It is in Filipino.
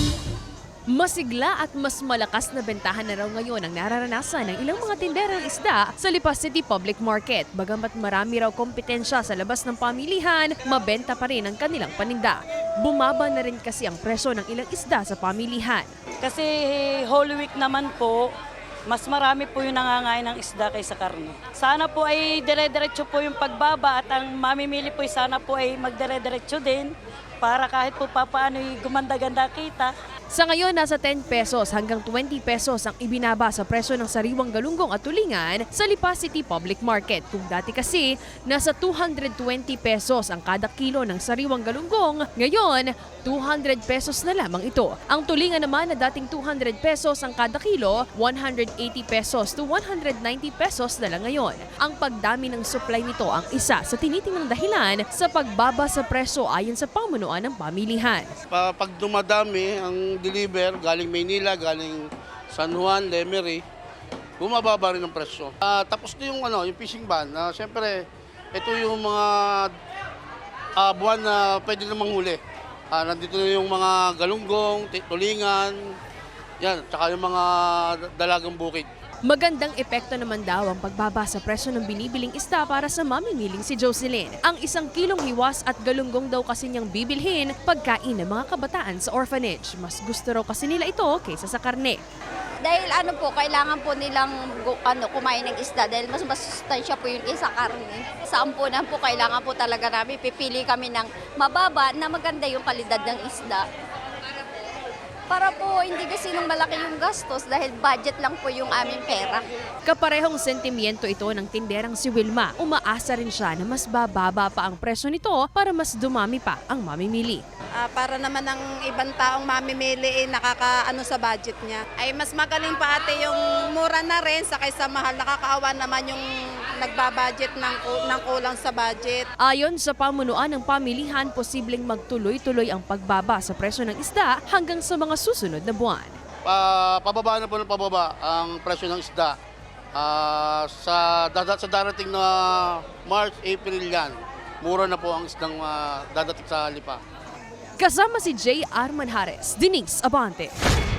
Masigla at mas malakas na bentahan na raw ngayon ang nararanasan ng ilang mga tinderang isda sa Lipa City Public Market. Bagamat marami raw kompetensya sa labas ng pamilihan, mabenta pa rin ang kanilang paninda. Bumaba na rin kasi ang presyo ng ilang isda sa pamilihan. Kasi Holy Week naman po, mas marami po yung nangangain ng isda kaysa karne. Sana po ay dire-diretso po yung pagbaba at ang mamimili po ay sana po ay magdire-diretso din para kahit po papaano gumanda-ganda kita. Sa ngayon, nasa 10 pesos hanggang 20 pesos ang ibinaba sa presyo ng sariwang galunggong at tulingan sa Lipa City Public Market. Kung dati kasi, nasa 220 pesos ang kada kilo ng sariwang galunggong, ngayon, 200 pesos na lamang ito. Ang tulingan naman na dating 200 pesos ang kada kilo, 180 pesos to 190 pesos na lang ngayon. Ang pagdami ng supply nito ang isa sa tinitingnan dahilan sa pagbaba sa presyo ayon sa pamunuan ng pamilihan. Pa- pag dumadami ang deliver galing Maynila, galing San Juan, Lemery, bumababa rin ang presyo. Ah, tapos na yung ano, yung fishing ban. Ah, Siyempre, ito yung mga ah, buwan na pwede namang huli. Ah, nandito na yung mga galunggong, tulingan, yan, tsaka yung mga dalagang bukid. Magandang epekto naman daw ang pagbaba sa presyo ng binibiling isda para sa mamimiling si Jocelyn. Ang isang kilong hiwas at galunggong daw kasi niyang bibilhin pagkain ng mga kabataan sa orphanage. Mas gusto raw kasi nila ito kaysa sa karne. Dahil ano po, kailangan po nilang ano, kumain ng isda dahil mas masustansya po yung isa karne. Sa ampunan po, kailangan po talaga namin pipili kami ng mababa na maganda yung kalidad ng isda. Para po hindi kasi nung malaki yung gastos dahil budget lang po yung aming pera. Kaparehong sentimiento ito ng tinderang si Wilma. Umaasa rin siya na mas bababa pa ang presyo nito para mas dumami pa ang mamimili. Ah, para naman ang ibang taong mamimili eh, nakakaano sa budget niya. Ay mas magaling pa ate yung mura na rin sa kaysa mahal. Nakakaawa naman yung nagbabudget ng, ng kulang sa budget. Ayon sa pamunuan ng pamilihan, posibleng magtuloy-tuloy ang pagbaba sa presyo ng isda hanggang sa mga susunod na buwan. Pa, pababa na po ng pababa ang presyo ng isda. Ah, sa, sa darating na March, April yan, mura na po ang isdang ah, dadating sa lipa. Kasama si J. Arman Harris, Denise Abante.